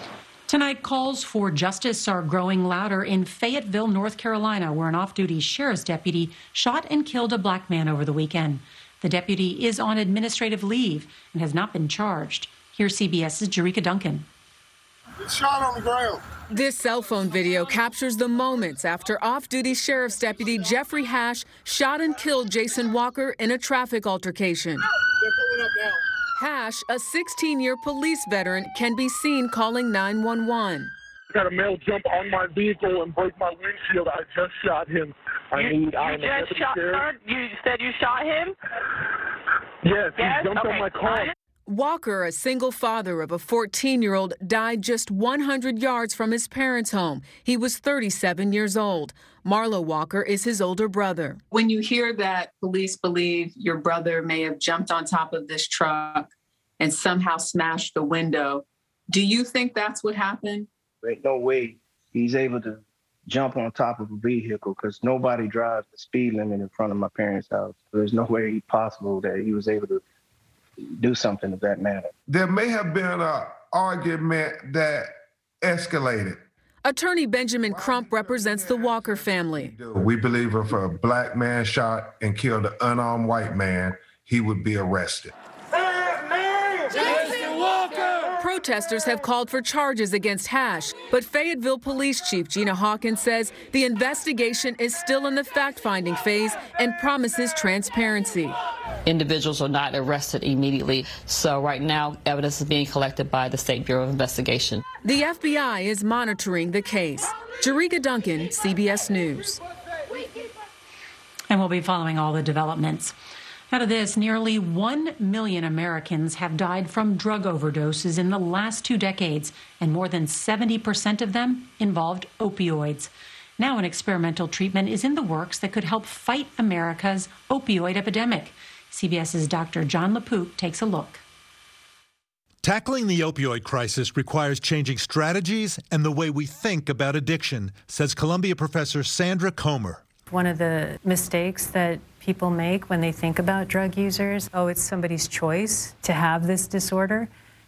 Tonight, calls for justice are growing louder in Fayetteville, North Carolina, where an off duty sheriff's deputy shot and killed a black man over the weekend. The deputy is on administrative leave and has not been charged. Here's CBS's Jerika Duncan. Shot on the ground. This cell phone video captures the moments after off duty sheriff's deputy Jeffrey Hash shot and killed Jason Walker in a traffic altercation. Hash, a 16 year police veteran, can be seen calling 911. I Got a male jump on my vehicle and break my windshield. I just shot him. I you, need. You I am just shot. Sir, you said you shot him. Yes, yes? he jumped okay. on my car. Walker, a single father of a 14 year old, died just 100 yards from his parents' home. He was 37 years old. Marlo Walker is his older brother. When you hear that police believe your brother may have jumped on top of this truck and somehow smashed the window, do you think that's what happened? There's no way he's able to jump on top of a vehicle because nobody drives the speed limit in front of my parents' house. There's no way possible that he was able to do something of that matter. There may have been an argument that escalated. Attorney Benjamin Crump represents the Walker family. We believe if a black man shot and killed an unarmed white man, he would be arrested. Protesters have called for charges against Hash, but Fayetteville Police Chief Gina Hawkins says the investigation is still in the fact finding phase and promises transparency. Individuals are not arrested immediately, so right now evidence is being collected by the State Bureau of Investigation. The FBI is monitoring the case. Jerika Duncan, CBS News. And we'll be following all the developments. Out of this, nearly 1 million Americans have died from drug overdoses in the last two decades, and more than 70% of them involved opioids. Now, an experimental treatment is in the works that could help fight America's opioid epidemic. CBS's Dr. Jon LaPook takes a look. Tackling the opioid crisis requires changing strategies and the way we think about addiction, says Columbia professor Sandra Comer. One of the mistakes that people make when they think about drug users oh, it's somebody's choice to have this disorder.